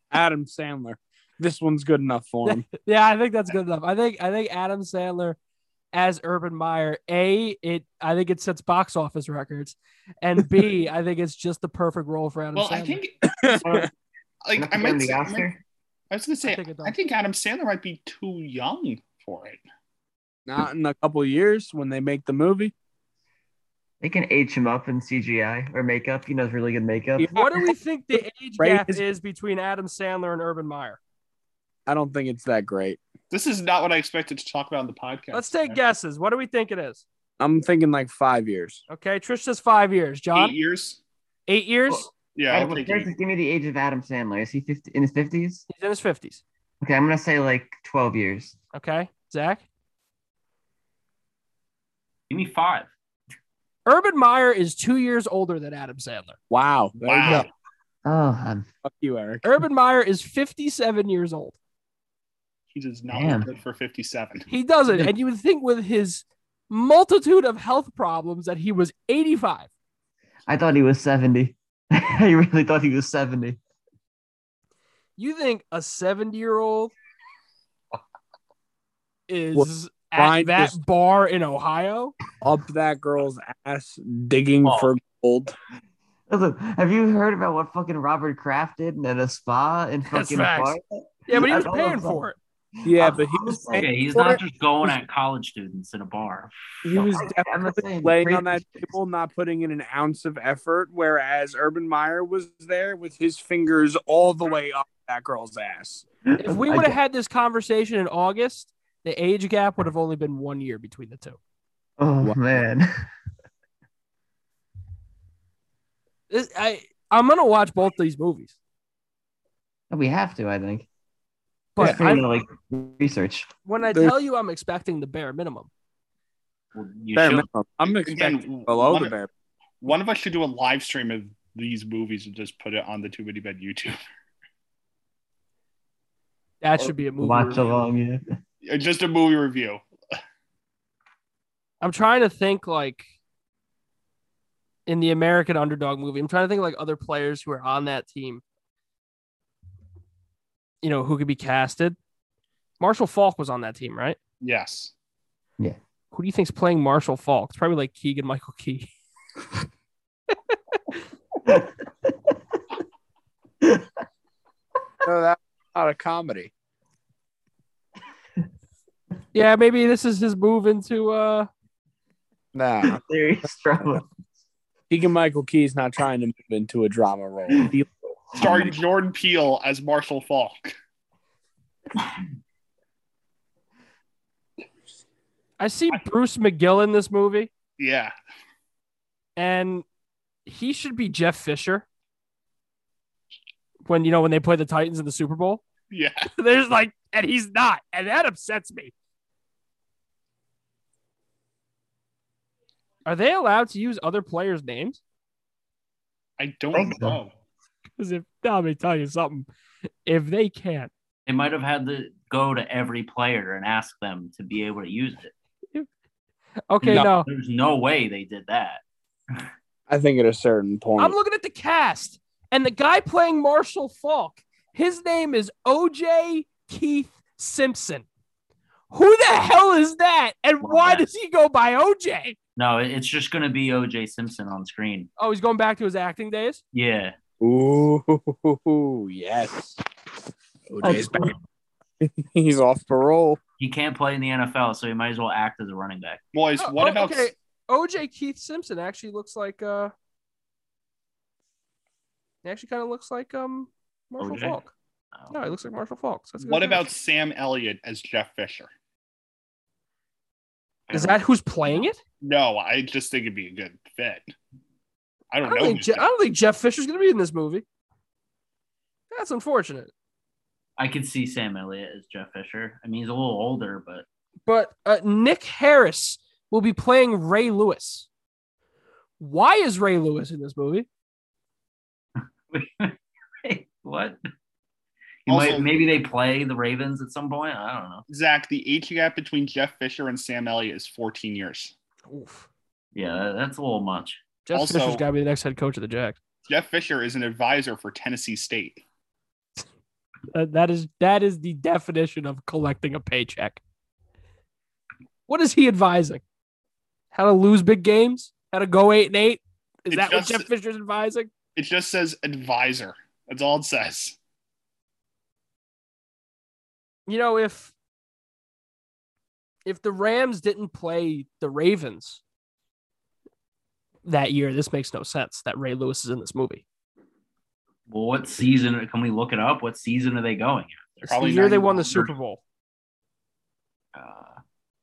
Adam Sandler. This one's good enough for him. Yeah, I think that's good enough. I think I think Adam Sandler as Urban Meyer, A, it I think it sets box office records. And B, I think it's just the perfect role for Adam Well, Sandler. I think, I Not like, I to might win the say- I might- Oscar. I was going to say, I think it does. I think Adam Sandler might be too young for it. Not in a couple years when they make the movie. They can age him up in CGI or makeup. He knows really good makeup. what do we think the age Right, gap is- is between Adam Sandler and Urban Meyer? I don't think it's that great. This is not what I expected to talk about in the podcast. Let's take guesses. What do we think it is? I'm thinking like five years. Okay, Trish says five years. John, eight eight, years. years. Well, Yeah, I'll Adam, take first, eight. give me the age of Adam Sandler. Is he 50, in his fifties? He's in his fifties. Okay, I'm gonna say like twelve years. Okay, Zach. Give me five. Urban Meyer is two years older than Adam Sandler. Wow. There you Wow. go. Oh, um, Fuck you, Eric. Urban Meyer is 57 years old. He does not Damn. look good for 57. He doesn't. And you would think with his multitude of health problems that he was 85. I thought he was seventy. I really thought he was seventy. You think a 70 year old is at Blind that is- bar in Ohio? Up that girl's ass digging Oh. for gold. Listen, have you heard about what fucking Robert Kraft did at a spa in fucking facts. Florida? Yeah, but he I was know paying it's like- for it. Yeah, but he I'm was just saying- Okay, he's Or- not just going at college students in a bar. he was I'm definitely saying laying great on that pictures. table, not putting in an ounce of effort, whereas Urban Meyer was there with his fingers all the way up that girl's ass. If we I would have get- had this conversation in August, the age gap would have only been one year between the two. oh Wow. man, This, I, I'm going to watch both these movies. we have to. I think. But Just for, you I- know, like research. when I There's- tell you I'm expecting the bare minimum, Well, you Bare should. minimum. I'm Again, expecting below one the of- bare. One of us should do a live stream of these movies and just put it on the Too Many Bed YouTube. that should be a movie. Watch review. along. Yeah. Uh, just a movie review. I'm trying to think like in the American underdog movie. I'm trying to think like other players who are on that team. You know, who could be casted. Marshall Falk was on that team, right? Yes. Who do you think's playing Marshall Falk? It's probably like Keegan Michael Key. No, that's not a comedy. Yeah, maybe this is his move into uh No, There he's struggling. Keegan Michael Key's not trying to move into a drama role. He- Starring Jordan Peele as Marshall Falk. I see Bruce McGill in this movie, Yeah. and he should be Jeff Fisher. When you know when they play the Titans in the Super Bowl. Yeah. There's like, and he's not, and that upsets me. Are they allowed to use other players' names? I Thank don't you. know. Because if no, let me tell you something. If they can't, They might have had to go to every player and ask them to be able to use it. okay, No. no. There's no way they did that. I think at a certain point, I'm looking at the cast, and the guy playing Marshall Falk, his name is OJ Keith Simpson. Who the hell is that? And Love why that. does he go by OJ? No, it- it's just going to be OJ Simpson on screen. Oh, he's going back to his acting days. Yeah. ooh, yes. OJ's back. He's off parole. He can't play in the NFL, so he might as well act as a running back. Boys, Oh, what oh, about okay. OJ Keith Simpson actually looks like uh he actually kind of looks like um Marshall OJ? Falk. Oh. No, he looks like Marshall Falk. So that's a good what guess. about Sam Elliott as Jeff Fisher? Is that who's playing it? No, I just think it'd be a good fit. I I don't, don't, know. think who's Je- I gonna- don't think Jeff Fisher's going to be in this movie. That's unfortunate. I could see Sam Elliott as Jeff Fisher. I mean, he's a little older, but But uh, Nick Harris will be playing Ray Lewis. Why is Ray Lewis in this movie? what? He Also- might, maybe they play the Ravens at some point. I don't know. oh. Zach, the age gap between Jeff Fisher and Sam Elliott is 14 years. Oof. Yeah, that- that's a little much. Jeff Also- Fisher's got to be the next head coach of the Jacks. Jeff Fisher is an advisor for Tennessee State. Uh, that is that is the definition of collecting a paycheck. What is he advising? How to lose big games? How to go eight and eight? Is It that just- what Jeff Fisher's advising? It just says advisor. That's all it says. You know, if if the Rams didn't play the Ravens that year, this makes no sense that Ray Lewis is in this movie. Well, what season can we look it up? What season are they going? It's the Probably year they won the 91. Super Bowl. at? Uh,